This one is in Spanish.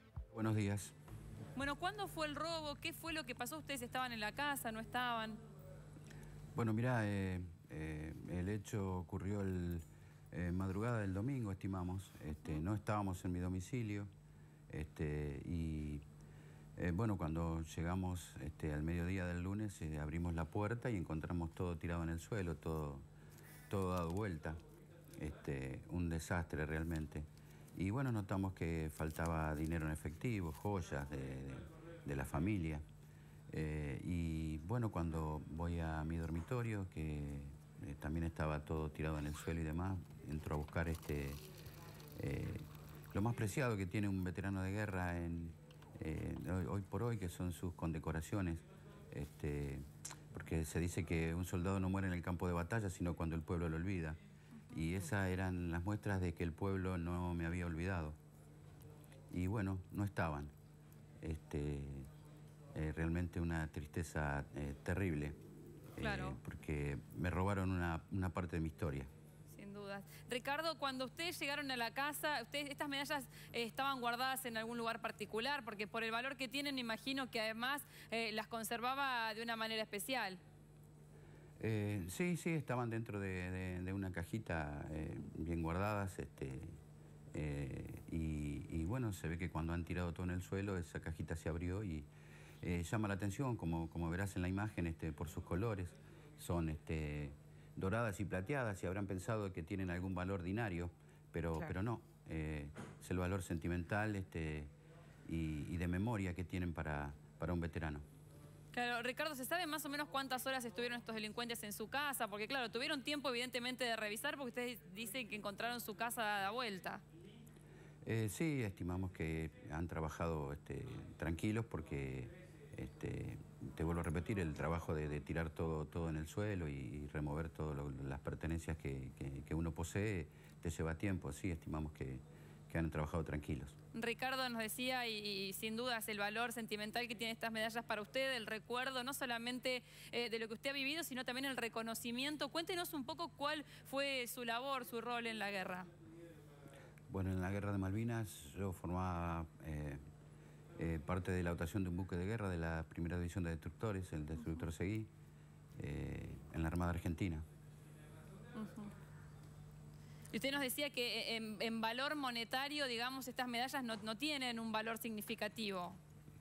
Buenos días. Bueno, ¿cuándo fue el robo? ¿Qué fue lo que pasó? ¿Ustedes estaban en la casa? ¿No estaban? Bueno, mira, eh, eh, el hecho ocurrió el eh, madrugada del domingo, estimamos. Este, no estábamos en mi domicilio. Este, y eh, bueno, cuando llegamos este, al mediodía del lunes, eh, abrimos la puerta y encontramos todo tirado en el suelo, todo, todo dado vuelta. Este, un desastre realmente. Y bueno, notamos que faltaba dinero en efectivo, joyas de, la familia. y bueno, cuando voy a mi dormitorio, que eh, también estaba todo tirado en el suelo y demás. Entró a buscar este, eh, lo más preciado que tiene un veterano de guerra en, eh, hoy, por hoy, que son sus condecoraciones. Este, porque se dice que un soldado no muere en el campo de batalla, sino cuando el pueblo lo olvida. Y esas eran las muestras de que el pueblo no me había olvidado. Y bueno, no estaban. Este, realmente una tristeza terrible. Claro. Porque me robaron una, parte de mi historia. Sin dudas. Ricardo, cuando ustedes llegaron a la casa, ustedes, ¿estas medallas eh, estaban guardadas en algún lugar particular? Porque por el valor que tienen, imagino que además eh, las conservaba de una manera especial. sí, sí, estaban dentro de, una cajita bien guardadas. Este, y, bueno, se ve que cuando han tirado todo en el suelo, esa cajita se abrió y eh, llama la atención, como, como verás en la imagen, este, por sus colores. Son este, doradas y plateadas y habrán pensado que tienen algún valor dinario, pero, pero no. Eh, es el valor sentimental este, y, de memoria que tienen para, para un veterano. Claro, Ricardo, ¿se sabe más o menos cuántas horas estuvieron estos delincuentes en su casa? Porque claro, tuvieron tiempo evidentemente de revisar porque ustedes dicen que encontraron su casa a vuelta. Eh, sí, estimamos que han trabajado este, tranquilos porque este, te vuelvo a repetir, el trabajo de, tirar todo, todo en el suelo y, remover todas las pertenencias que, uno posee te lleva tiempo, sí, estimamos que, han trabajado tranquilos. Ricardo nos decía, y, sin dudas el valor sentimental que tienen estas medallas para usted, el recuerdo no solamente eh, de lo que usted ha vivido, sino también el reconocimiento. Cuéntenos un poco cuál fue su labor, su rol en la guerra. Bueno, en la guerra de Malvinas yo formaba... Eh, eh, parte de la dotación de un buque de guerra de la primera división de destructores, el destructor Seguí, eh, en la Armada Argentina. Y usted nos decía que eh, en, valor monetario, digamos, estas medallas no, tienen un valor significativo.